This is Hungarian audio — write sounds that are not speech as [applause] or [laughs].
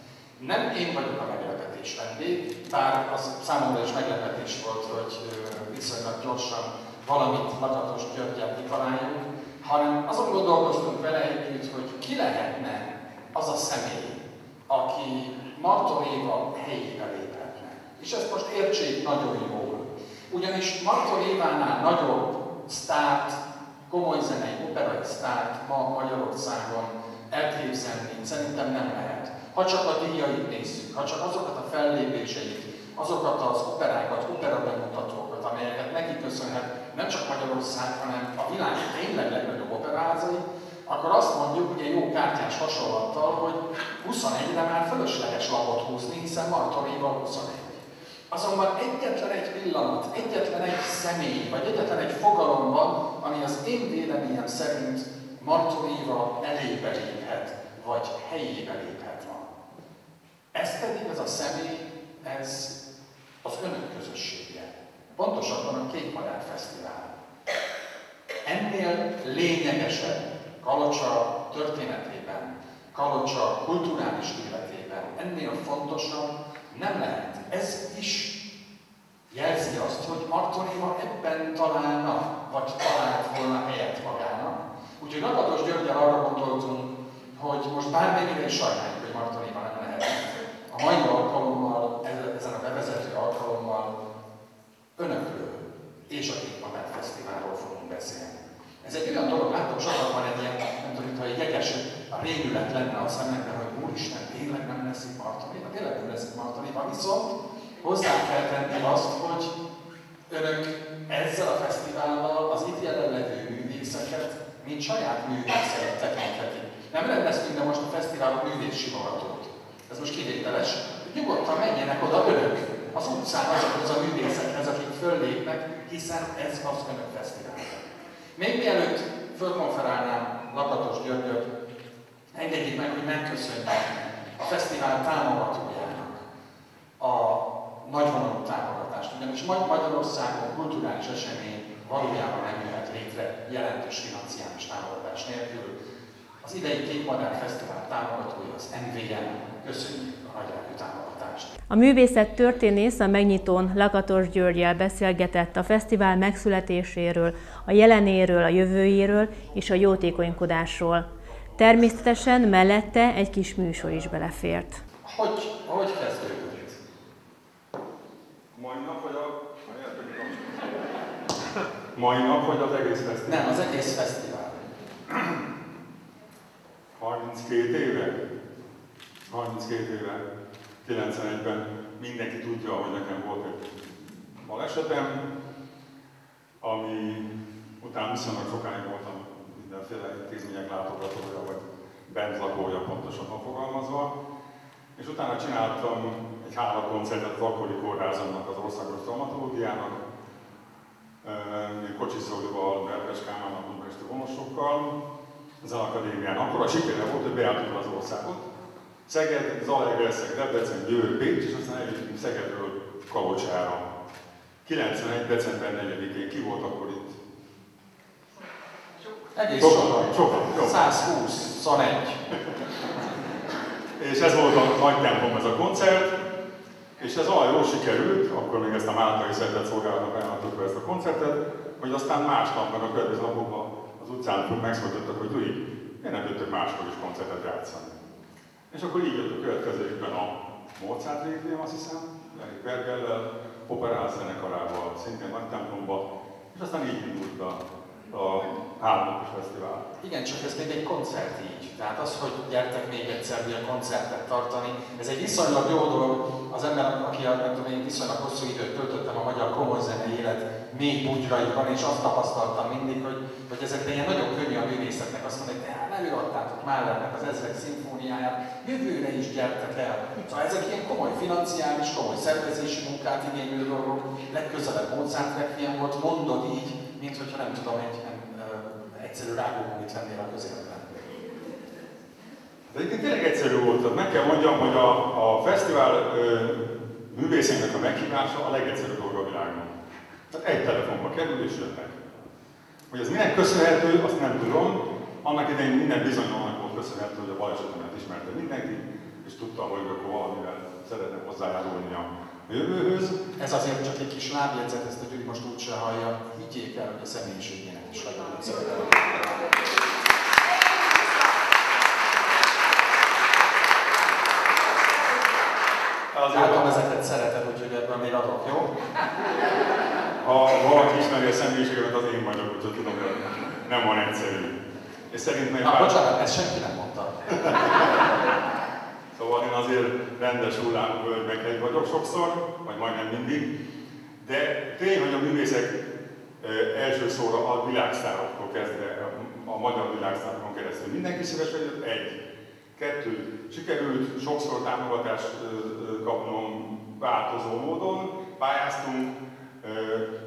Nem én vagyok a meglepetés vendég, bár az számomra is meglepetés volt, hogy viszonylag gyorsan valamit Lakatos Györgyel kitaláljunk, hanem azon gondolkoztunk vele együtt, hogy ki lehetne az a személy, aki Marton Éva helyébe léphetne. És ezt most értsék nagyon jól. Ugyanis Marton Évánál nagyobb sztárt, komoly zenei, operai sztárt ma Magyarországon elképzelni szerintem nem lehet. Ha csak a díjait nézzük, ha csak azokat a fellépéseit, azokat az operákat, opera bemutatókat, amelyeket neki köszönhet nem csak Magyarország, hanem a világ tényleg legnagyobb operázai, akkor azt mondjuk, ugye jó kártyás hasonlattal, hogy 21-re már fölösleges lapot húzni, hiszen Martonéval 21. Azonban egyetlen egy pillanat, egyetlen egy személy, vagy egyetlen egy fogalom van, ami az én véleményem szerint Martonéva elébe léphet, vagy helyébe léphet van. Ez pedig ez a személy, ez az önök közössége. Pontosabban a Kék Madár Fesztivál. Ennél lényegesebb Kalocsa történetében, Kalocsa kulturális életében ennél fontosabb nem lehet. Ez is jelzi azt, hogy Martonéva ebben találna, vagy talált volna helyet magának. Úgyhogy Lakatos Györgyel arra gondoltunk, hogy most bármennyire is sajnáljuk, hogy Martonéva nem lehet. A mai alkalommal, ezen a bevezető alkalommal önökről és a Kékmadár Fesztiválról fogunk beszélni. Ez egy olyan dolog, látom, sokat van egy ilyen, nem tudom, mintha egy jeges a régület lenne a szemekben, hogy Úristen, tényleg nem lesz itt Martonéva, tényleg nem lesz itt Martonéva, viszont hozzá kell tenni azt, hogy önök ezzel a fesztivállal az itt jelenlevő művészeket, mint saját művészeket tekinthetik. Nem rendeztünk de most a fesztiválon művész simogatót. Ez most kivételes. Nyugodtan menjenek oda önök az utcán azokhoz a művészekhez, akik föllépnek, hiszen ez az önök fesztivál. Még mielőtt fölkonferálnám Lakatos Györgyöt, engedjék meg, hogy megköszönjük a fesztivál támogatójának a nagyvonalú támogatást. Ugyanis Magyarországon kulturális esemény valójában nem jöhet létre jelentős financiális támogatás nélkül. Az idei Kék Madár Fesztivál támogatója az MVM. Köszönjük a nagy támogatást! A művészet történész a megnyitón Lakatos Györgyel beszélgetett a fesztivál megszületéséről, a jelenéről, a jövőjéről és a jótékonykodásról. Természetesen mellette egy kis műsor is belefért. Hogy, hogy kezdődött? Mai nap, vagy a... Mai nap, vagy az egész fesztivál? Nem, az egész fesztivál. 32 éve? 32 éve. 91-ben mindenki tudja, hogy nekem volt egy balesetem, ami után viszonylag sokáig voltam mindenféle intézmények látogatója, vagy bent lakója pontosabban fogalmazva. És utána csináltam egy hála koncertet az akkori kórházamnak, az országos traumatológiának, Én Kocsis Zolival, Berkes Kálmának, Budapesti vonosokkal, az akadémián. Akkor a sikere volt, hogy beálltuk az országot. Szeged, Zalaegerszeg, Debrecen, Győr, Pécs, és aztán eljöttünk Szegedről Kalocsára. 91. december 4-én ki volt akkor itt? Egész Sokan, sokan. sokan, jó. 120, 21. És ez volt a nagy tempom ez a koncert, és ez olyan jól sikerült, akkor még ezt a Máltai Szeretett Szolgálatnak ajánlottuk be ezt a koncertet, hogy aztán másnap, meg a következő napokban az utcán megszólítottak, hogy Dui, miért nem jöttök máskor is koncertet játszani? És akkor így jött a következő évben a Mozart Requiem, azt hiszem, Bergellel, Operáz zenekarával, szintén nagy templomba, és aztán így indult a, a háromnapos fesztivál. Igen, csak ez még egy koncert így. Tehát az, hogy gyertek még egyszer ilyen koncertet tartani, ez egy viszonylag jó dolog. Az ember, aki nem tudom, én viszonylag hosszú időt töltöttem a magyar komoly zenei élet mély bugyraiban, és azt tapasztaltam mindig, hogy, hogy ezekben ilyen nagyon könnyű a művészetnek azt mondani, hogy Mahlernek az ezrek szimfóniáját, jövőre is gyertek el. Szóval ezek ilyen komoly financiális, komoly szervezési munkát igénylő dolgok. Legközelebb Mozart Requiem volt, mondod így, mint hogyha nem tudom, egy nem, egyszerű rágógumit vennél a közérben. De egyébként tényleg egyszerű volt. Meg kell mondjam, hogy a, a fesztivál ö, művészének a meghívása a legegyszerűbb dolog a világon. Tehát egy telefonba kerül és jönnek. Hogy ez minek köszönhető, azt nem tudom. Annak idején minden bizonyalnak volt köszönhető, hogy a balesetemet ismerte mindenki, és tudtam, hogy akkor valamivel szeretne hozzájárulni a jövőhöz. Ez azért csak egy kis lábjegyzet, ezt a Gyuri most úgyse hallja. Higgyék el, hogy a személyiségének is legalább szeretem. Látom, ezeket szereted, úgyhogy ebből még adok, jó? Ha valaki ismeri a személyiségemet, az én vagyok, úgyhogy tudom, hogy nem van egyszerű. És szerintem Na, bocsánat, ezt senki nem mondta. [laughs] Szóval én azért rendes hullámú völgybekegy vagyok sokszor, vagy majdnem mindig, de tény, hogy a művészek első szóra a világsztároktól kezdve, a magyar világsztárokon keresztül mindenki szíves jött, egy. Kettő, sikerült sokszor támogatást kapnom változó módon, pályáztunk,